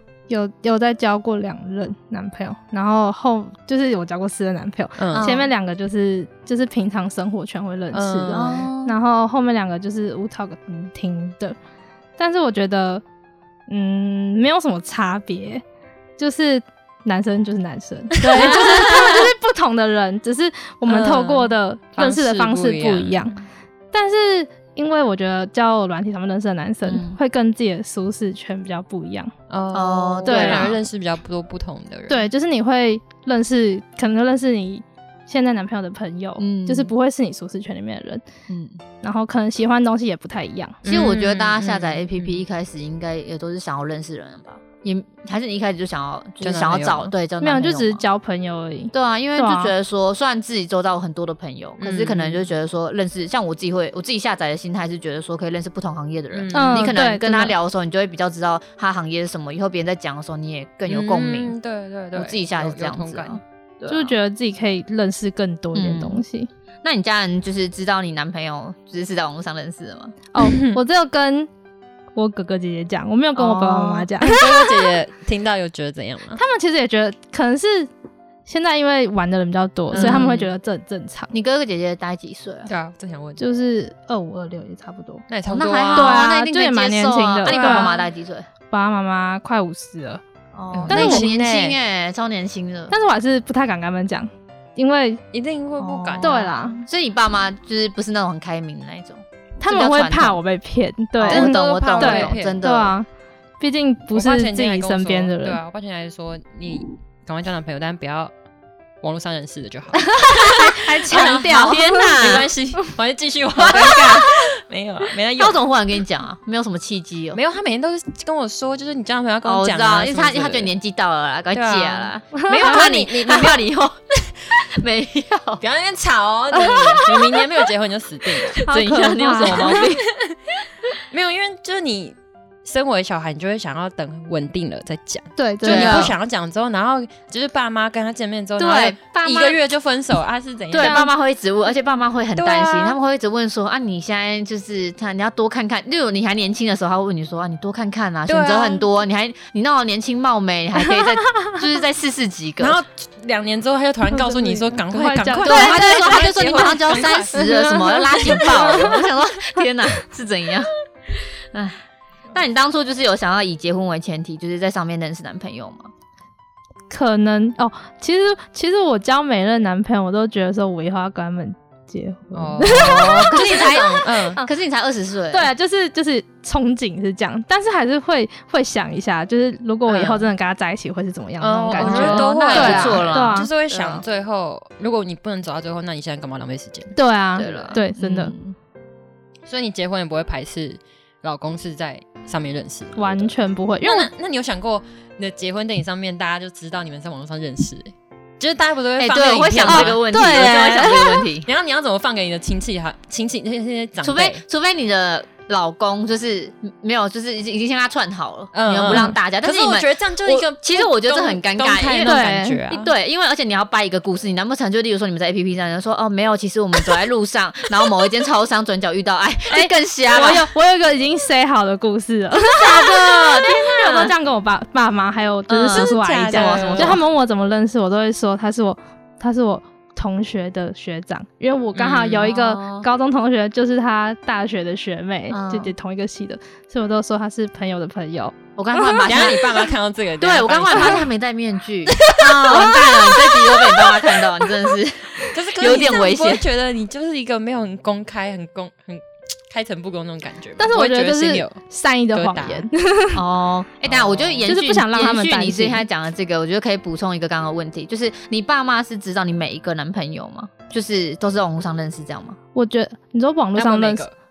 有有在交过两任男朋友，然后后就是有交过四任男朋友，嗯前面两个就是就是平常生活圈会认识的，嗯哦然后后面两个就是无讨嗯听的，但是我觉得嗯没有什么差别，就是。男生就是男生，对，就是他们就是不同的人，只是我们透过的嗯认识的方式方式不不一一样。但是因为我觉得交友软体他们认识的男生、嗯会跟自己的舒适圈比较不一样，哦对，对反而啦认识比较多不同的人。，对，就是你会认识，可能就认识你现在男朋友的朋友，嗯就是不会是你舒适圈里面的人，嗯，然后可能喜欢的东西也不太一样。其实我觉得大家下载嗯嗯 APP 一开始应该也都是想要认识人吧，也还是你一开始就想要就是交男想要朋友找吗对交没有，男朋就友只是吗交朋友而已。对啊，因为就对啊觉得说，虽然自己周遭有很多的朋友，可是可能嗯就觉得说，认识像我自己会，我自己下载的心态是觉得说，可以认识不同行业的人。嗯你可能对跟他，真的聊的时候，你就会比较知道他行业是什么，以后别人在讲的时候，你也更有共鸣。嗯对对对，我自己下来有是这样子、有同啊感，对啊嗯就是觉得自己可以认识更多一点东西。那你家人就是知道你男朋友就是是在网络上认识的吗？ 哦，我只有跟我哥哥姐姐讲，我没有跟我爸爸妈妈 讲。哥哥姐姐听到有觉得怎样吗？他们其实也觉得，可能是现在因为玩的人比较多，所以他们会嗯觉得这很正常。你哥哥姐姐大概几岁啊？对啊，正想问，就是二五二六也差不多，那也差哦不那多还好对啊，啊那一定就可以也蛮接年受啊轻的那你爸对啊爸妈妈大概几岁？爸爸妈妈快五十了，哦但那很是我年欸轻哎，超年轻的。但是我还是不太敢跟他们讲，因为一定会不敢、啊哦对啦，所以你爸妈就是不是那种很开明的那一种？他们会怕我被骗，对，真传的统懂我懂我对懂，真对的。啊，毕竟不我是爸自前几天还己跟我身边说的对人，啊，我爸前天还说你赶快交男朋友，但不要网络上认识的就好。 还 强调天 没哪！关系，哦我还是继续玩。尴尬，没有啊，没人他有怎。么忽然跟你讲啊？没有什么契机哦。没有，他每天都是跟我说，就是你交男朋友要跟哦，我讲知啊，道，因为什么他之类的他觉得年纪到了啦，赶快戒啦。没有啊那你你你男朋友以后 没有？不要在那边吵哦， 你你明年没有结婚你就死定了。好怎可怕样？你有什么毛 病？ 没有，因为就是你身为小孩，你就会想要等稳定了再讲，对，就就你对啊不想要讲之后，然后就是爸妈跟他见面之后，然后对，爸妈一个。月就分手啊，是怎样？对，爸妈会一直问，而且爸妈会很担心，对啊他们会一直问说啊，你现在就是他，你要多看看。例如你还年轻的时候，他会问你说啊，你多看看啊，对啊选择很多，你还你那么年轻貌美，你还可以 再就是再试试几个。然后两年之后，他就突然告诉你说：“赶快，赶赶快快！”对，啊对他就说，他就说你马上就要赶三快十了，什么要拉警 报了。我想说，天哪，是怎样？哎，那你当初就是有想要以结婚为前提，就是在上面认识男朋友吗？可能哦。其实其实我交每任男朋友，我都觉得说我以后要跟他们结婚。哦，可是你才，嗯，可是你才二十岁，对，啊，就是就是憧憬是这样，但是还是会会想一下，就是如果我以后真的跟他在一起会是怎么样、那哦种感我觉觉。得都会那对也啊不错了，对啊就是会想啊最后，如果你不能走到最后，那你现在干嘛浪费时间？对啊，对了对，真的、嗯所以你结婚也不会排斥老公是在上面认识的，完全不会，因因为为那那你有想过，你的结婚电影上面大家就知道你们在网络上认识、欸，就是大家不都会哎，放那对，个我会影片哎想吗、这个问题，我对就会想这个问 题，你要你要怎么放给你的亲戚哈亲戚那些那些长辈？除非除非你的老公就是没有，就是已经已经先跟他串好了，嗯你们不让大家，啊但是可是你我们觉得这样就是一个我不其实我觉得这很尴公尬公开因为那种感觉啊，对，因为而且你要掰一个故事，你难不成就例如说你们在 A P P 上，然后说哦没有，其实我们走在路上，然后某一间超商转角遇到，哎，哎更瞎了 我，有我有一个已经 say 好的故事了，假的，因为我都天这哪，样跟我爸爸妈还有就嗯是叔叔阿姨真讲的，什么就他们问我怎么认识，我都会说他是我他是我同学的学长，因为我刚好有一嗯个哦高中同学就是他大学的学妹，嗯姐姐同一个系的，所以我都说他是朋友的朋友。我刚刚发然后现你。爸妈看到这个， 对，我刚换刚发现他没戴面 具，啊，完蛋了！你这集又被你爸妈看到，你真的是可是有点危险我觉得你就是一个没有很公开、很公、很开诚布公那种感觉吗。但是不会觉觉得这心里是有善意的疙谎瘩言，哦， 哎，等一下，我就延续，就是不想让他们延续担你心之前讲的这个，我觉得可以补充一个刚刚的问题，就是你爸妈是知道你每一个男朋友吗？就是都是在网络上认识这样吗？我觉得你说网络那上么那认识个，